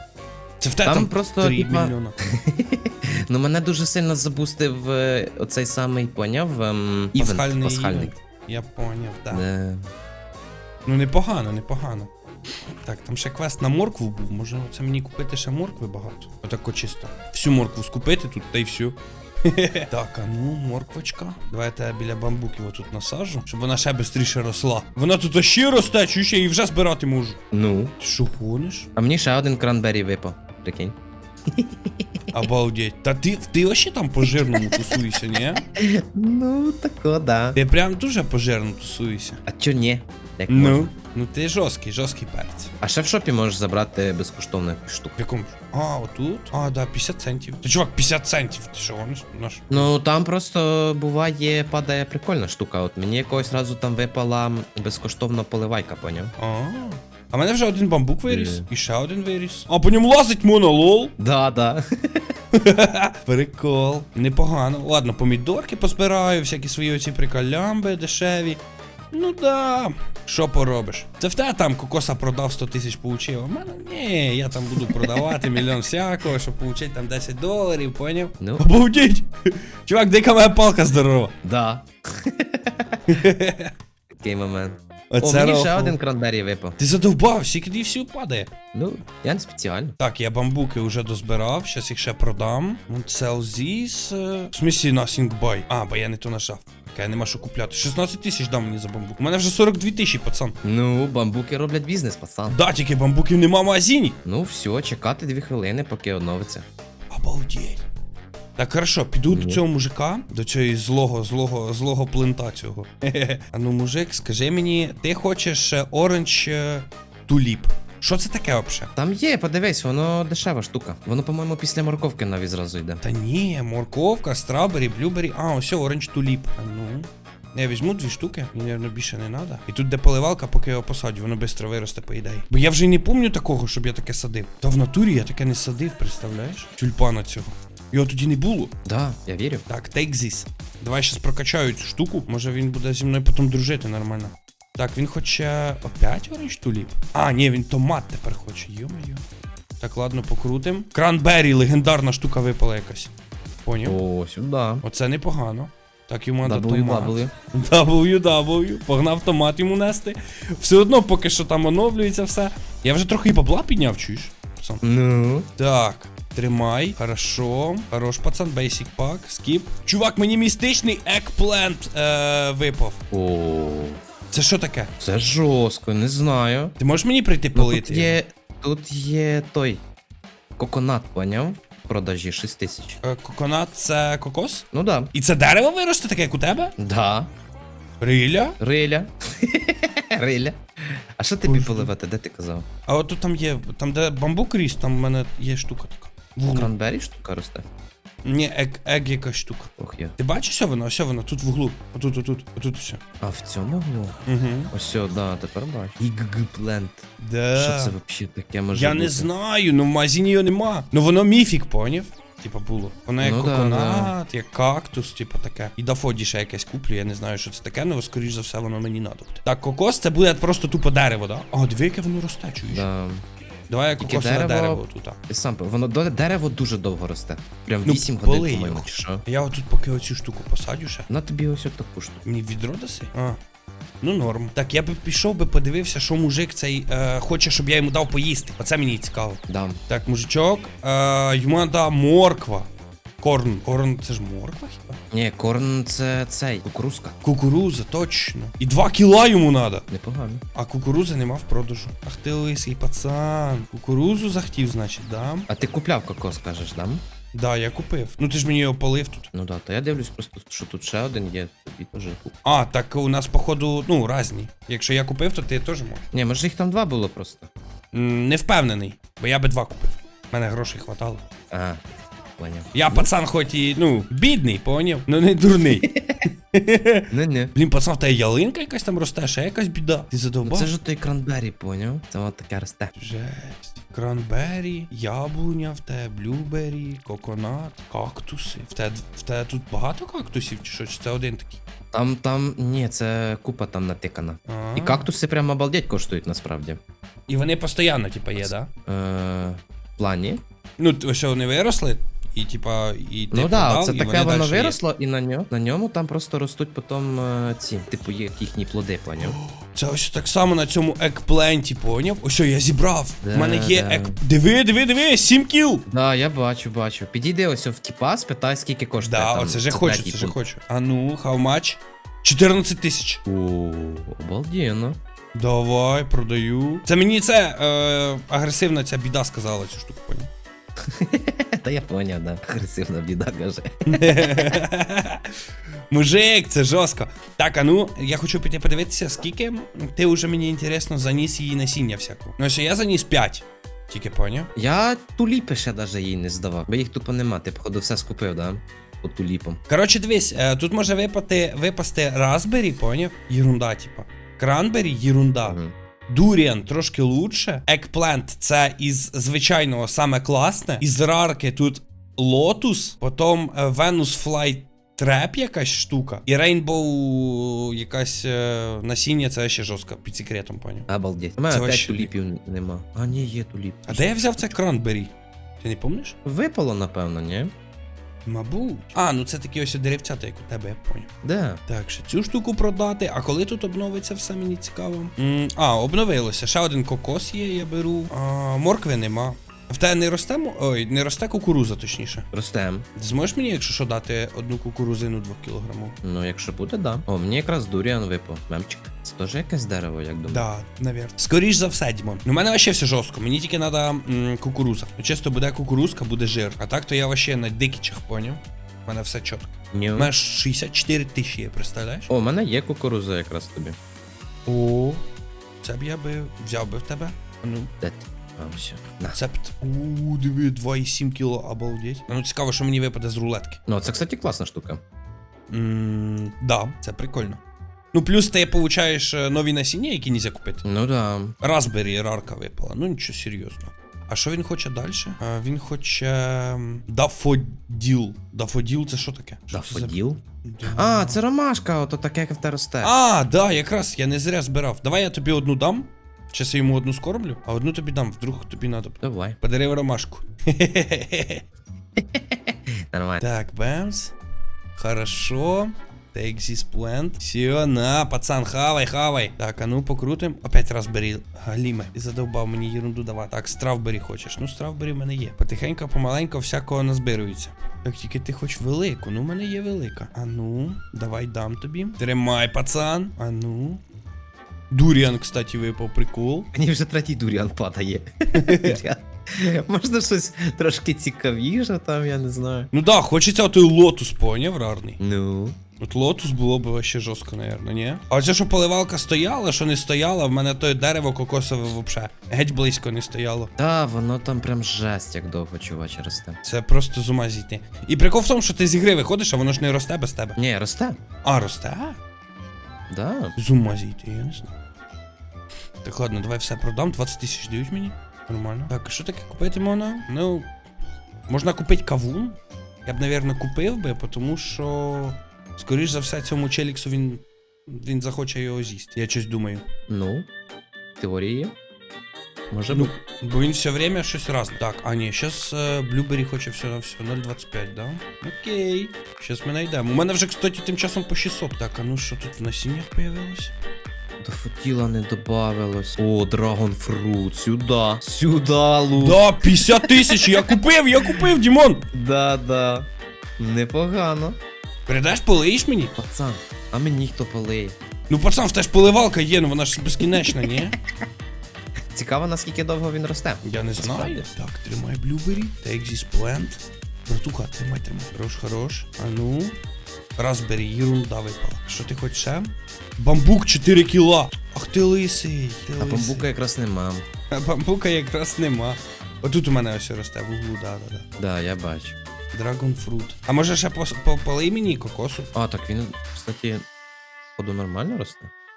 Це в тебе Там там, просто, 3 типа, мільйона. ну мене дуже сильно забустив е, оцей самий, поняв? Ем, івент Пасхальний пасхальний. івент. Я поняв, так. Да. Е, Ну непогано, непогано. Так, там ще квест на моркву був. Може це мені купити ще моркви багато. Отако чисто. Всю моркву скупити тут та й всю. Так, а ну, морквочка. Давай я біля бамбуків отут насаджу, щоб вона ще швидше росла. Вона тут ще росте, чуєш, я її вже збирати можу. Ну. Ти що гониш? А мені ще один кранбері випав. Прикинь. Обалдеть. Та ти, ти вообще там по жирному тусуєшся, ні? Ну, тако, да. Ти прям дуже по жирному тусуєшся. А чо ні? Як можна? Ну. Ти жорсткий, жорсткий перець. А ще в шопі можеш забрати безкоштовну якусь штуку. В якому? А, отут? А, да, 50 центів. Та чувак, 50 центів. Ти що гониш? Наш? Ну там просто буває, падає прикольна штука. От мені якогось разу там випала безкоштовна поливайка, поняв? А. А мене вже один бамбук виріс, Е. і ще один виріс. А по ньому лазить моно, лол. Да, да. Прикол. Непогано. Ладно, помідорки позбираю, всякі свої оці приколямби дешеві. Ну да. Що поробиш? Це в тебе там кокоса продав 100 тисяч получив. А в мене ні, я там буду продавати мільйон всякого, щоб получити там 10 доларів, поняв? Ну. Обалдеть! Чувак, дика моя палка здорова. Да. Такий момент. О, Оце мені ще рофл. один кранбері випав. Ти задовбав, скільки всього падає. Ну, я не спеціально. Так, я бамбуки вже дозбирав, зараз їх ще продам. Sell these. е, В смислі nothing buy. А, бо я не то нажав. Я нема що купляти. 16 тисяч дав мені за бамбук. У мене вже 42 тисячі, пацан. Ну, бамбуки роблять бізнес, пацан. Да, тільки бамбуків нема в магазині. Ну, все, чекати дві хвилини, поки оновиться. Обалдеть. Так, хорошо, піду до цього мужика, до цього злого, злого, злого плента цього. А ну, мужик, скажи мені, ти хочеш е, оранж е, туліп. Що це таке взагалі? Там є, подивись, воно дешева штука. Воно, по-моєму, після морковки навіть зразу йде. Та ні, морковка, страбері, блюбері. А, ось оранж туліп. А ну. Я візьму дві штуки, мені, мабуть, більше не треба. І тут де поливалка, поки я його посадю, воно швидко виросте, по ідеї. Бо я вже й не пам'ятаю такого, щоб я таке садив. Та в натурі я таке не садив, представляєш? Тюльпана цього. Його тоді не було. Да, я вірю. Так, take this. Давай щас прокачаю цю штуку. Може він буде зі мною потім дружити нормально. Так, він хоче опять оранж туліп? А, ні, він томат тепер хоче. Йо-моє. Так, ладно, покрутим. Кранбері, легендарна штука випала якась. Поняв? О, сюди. Оце непогано. Так, йому W, томат. W. WW. Погнав томат йому нести. Все одно, поки що там оновлюється все. Я вже трохи і бабла підняв, чуєш? Пацан. Ну. Так, тримай. Хорошо. Хорош, пацан, basic pack, скіп. Чувак, мені містичний екплент е, випав. О, Це що таке? це жорстко, не знаю. Ти можеш мені прийти Ну, полити? тут є. Тут є той. Коконат, поняв? продажі 6 тисяч. Е, Коконат це кокос? Ну да. І це дерево виросте таке, як у тебе? Да. Риля? Риля. Риля. А що тобі поливати? Де ти казав? А от тут там є, там де бамбук ріс, там в мене є штука така. Вуглу. Кранбері штука росте? Ні, ег, ег якась штука. Ох я. Ти бачиш, що воно? Ось воно, тут в углу. Отут, отут, отут все. А в цьому углу? Угу. Ось, о, да, тепер бачу. Ігг плент. Да. Що це взагалі таке може Я бути? не знаю, ну в магазині його нема. Ну воно міфік, поняв? Типа було. Воно як Ну да, коконат, як кактус, типа таке. І дафоді ще якесь куплю, я не знаю, що це таке, але скоріш за все воно мені надо буде. Так, кокос це буде просто тупо дерево, да? А, диви, яке воно росте, чуєш? Да. Давай я Тільки на дерево, тут. Сам воно дерево дуже довго росте. Прям Ну, 8 годин, по-моєму, чи що. Я отут поки оцю штуку посадю ще. На тобі ось таку штуку. Мені відро даси? А. Ну норм. Так, я би пішов би подивився, що мужик цей е, хоче, щоб я йому дав поїсти. Оце мені цікаво. Дам. Так, мужичок, е, йому треба морква. Корн. Корн це ж морква хіба? Ні, корн це цей, кукурузка. Кукуруза, точно. І 2 кіла йому треба. Непогано. А кукурузи нема в продажу. Ах ти лисий пацан. Кукурузу захотів, значить, дам. А ти купляв кокос, кажеш, дам? Да, я купив. Ну ти ж мені його полив тут. Ну да, то я дивлюсь просто, що тут ще один є, тобі теж куп. А, так у нас, походу, ну, разні. Якщо я купив, то ти теж можеш. Ні, може їх там два було просто. М, Не впевнений, бо я би два купив. У мене грошей хватало. Ага, поняв. Я пацан, хоч і, ну, бідний, поняв, ну не дурний. Не, не. Блін, пацан, в тебе ялинка якась там росте, ще якась біда. Ти Ну задовбав? це ж той кранбері, поняв? Це воно таке росте. Жесть. Кранбері, яблуня, в тебе блюбері, коконат, кактуси. В тебе, в тебе тут багато кактусів чи що? Чи це один такий? Там, там, ні, це купа там натикана. А. І кактуси прям обалдеть коштують насправді. І вони постійно, типа, є, да? Е, в плані. Ну, т- ось вони виросли, і типа, і ти ну да, продав, це і таке вони воно дальше є. виросло, і на ньому, на ньому там просто ростуть потім е, ці, типу, є їхні плоди, поняв? Це ось так само на цьому екпленті, поняв? Ось що я зібрав. Да, У мене є да. ек. Диви, диви, диви, 7 кіл! Да, я бачу, бачу. Підійди ось в тіпа, спитай, скільки коштує. Да, там, оце же хочу, третій це же пункт. хочу. А ну, how much? 14 тисяч. О, обалденно. Давай, продаю. Це мені це е, агресивна ця біда сказала цю штуку, поняв? Та я поняв, да. Агресивна біда каже. Мужик, це жорстко. Так, а ну, я хочу піти подивитися, скільки ти вже мені інтересно заніс її насіння всякого. Ну, що я заніс 5. Тільки поняв? Я туліпи ще даже їй не здавав, бо їх тупо нема. Ти, походу, все скупив, да? По туліпам. Коротше, дивись, е, тут може випати, випасти Raspberry, поняв? Єрунда, типа. Кранбері єрунда. Мгм. Дуріан трошки лучше. Екплент це із звичайного саме класне. Із рарки тут Lotus, потім Venus Fly Trap якась штука. І Rainbow якась е, насіння, це ще жорстко, під секретом, поняв. Обалдеть. У мене Це опять вообще- туліпів нема. А, ні, є туліп. А де я взяв це кранбері? Ти не пам'ятаєш? Випало, напевно, ні? Мабуть. А, ну це такі ось деревцята, як у тебе, я поняв. Де? Так, ще цю штуку продати. А коли тут обновиться все мені цікаво? М, а, обновилося. Ще один кокос є, я беру. А, моркви нема. В тебе не росте Ой, не росте кукуруза, точніше. Ростем. Зможеш мені, якщо що, дати одну кукурузину 2 кілограмів? Ну, якщо буде, да. О, мені якраз дуріан випав. Мемчик. Це теж якесь дерево, як думаю. Да, навірно. Скоріш за все, Дімон. Ну, у мене вообще все жорстко. Мені тільки треба кукуруза. Ну, чисто буде кукурузка, буде жир. А так то я вообще на дикічах, поняв? У мене все чітко. Ні. У мене 64 тисячі, є, представляєш? О, у мене є кукуруза якраз тобі. О, це б я би взяв би в тебе. Ну, Де ти? Все. На. Рецепт. У, диви, 2,7 кіло, обалдеть. Ну, цікаво, що мені випаде з рулетки. Ну, це, кстати, класна штука. Ммм, да, це прикольно. Ну, плюс ти получаєш е, нові насіння, які нельзя купити. Ну да. Raspberry рарка випала, ну нічого серйозного. А що він хоче далі? А, він хоче. Дафоділ. Дафоділ це що таке? Що це за- Дафоділ? Да. А, це ромашка, ото таке, як в те росте. А, да, якраз я не зря збирав. Давай я тобі одну дам. Зараз я йому одну скормлю, а одну тобі дам, вдруг тобі надо. Давай. Подарив ромашку. Нормально. Так, бэмс. Хорошо. Take this plant. Все, на, пацан, хавай, хавай. Так, а ну покрутим. Опять разбері. Галіме. Ти задовбав мені ерунду давати. Так, стравбері хочеш. Ну, стравбері в мене є. Потихенько, помаленько всякого назбирується. Так, тільки ти хоч велику. Ну, в мене є велика. А ну, давай дам тобі. Тримай, пацан. А ну. Дуріан, кстати, випав прикол. Мені вже третій дуріан падає. Можна щось трошки цікавіше там, я не знаю. Ну да, хочеться отой лотус, поняв, рарний. Ну. От лотус було б вообще жорстко, наверное, ні? А оце, що поливалка стояла, що не стояла, в мене то дерево кокосове вообще геть близько не стояло. Та, воно там прям жесть, як довго чуваче росте. Це просто з ума зійти. І прикол в тому, що ти з ігри виходиш, а воно ж не росте без тебе. Ні, росте. А, росте? Да. З ума зійти, я не знаю. Так, ладно, давай все продам. 20 тисяч дають мені. Нормально. Так, що таке купити можна? Ну. Можна купити кавун. Я б, напевно, купив би, тому що. Скоріш за все, цьому челіксу він. Він захоче його з'їсти. Я щось думаю. Ну. Теорії. Може Ну, бути. бо він все время щось разне. Так, а ні, зараз Блюбері хоче все на все 0.25, да? Окей. Щас ми знайдемо. У мене вже, кстати, тим часом по 600. Так, а ну що тут в насіннях появилось? До футіла не добавилось. О, драгон фрут. Сюда. Сюда, лук. Да, 50 тисяч! Я купив, я купив, Дімон! Да, да. Непогано. Передаш, полиєш мені? Пацан, а мені хто полиє? Ну, пацан, в те ж поливалка є, ну вона ж безкінечна, ні? Цікаво, наскільки довго він росте. Я не знаю. Так, тримай блюбері. Take this plant. Братуха, тримай, тримай. Хорош, хорош. А ну. Разбері, ерунда випала. Що ти хочеш ще? Бамбук 4 кіла. Ах ти лисий. Ти А лисий. бамбука якраз нема. А бамбука якраз нема. Отут у мене ось росте в углу, да, да, да. Да, я бачу. Драгон фрут. А може ще по, по, полий мені кокосу? А, так він, кстати, походу нормально росте.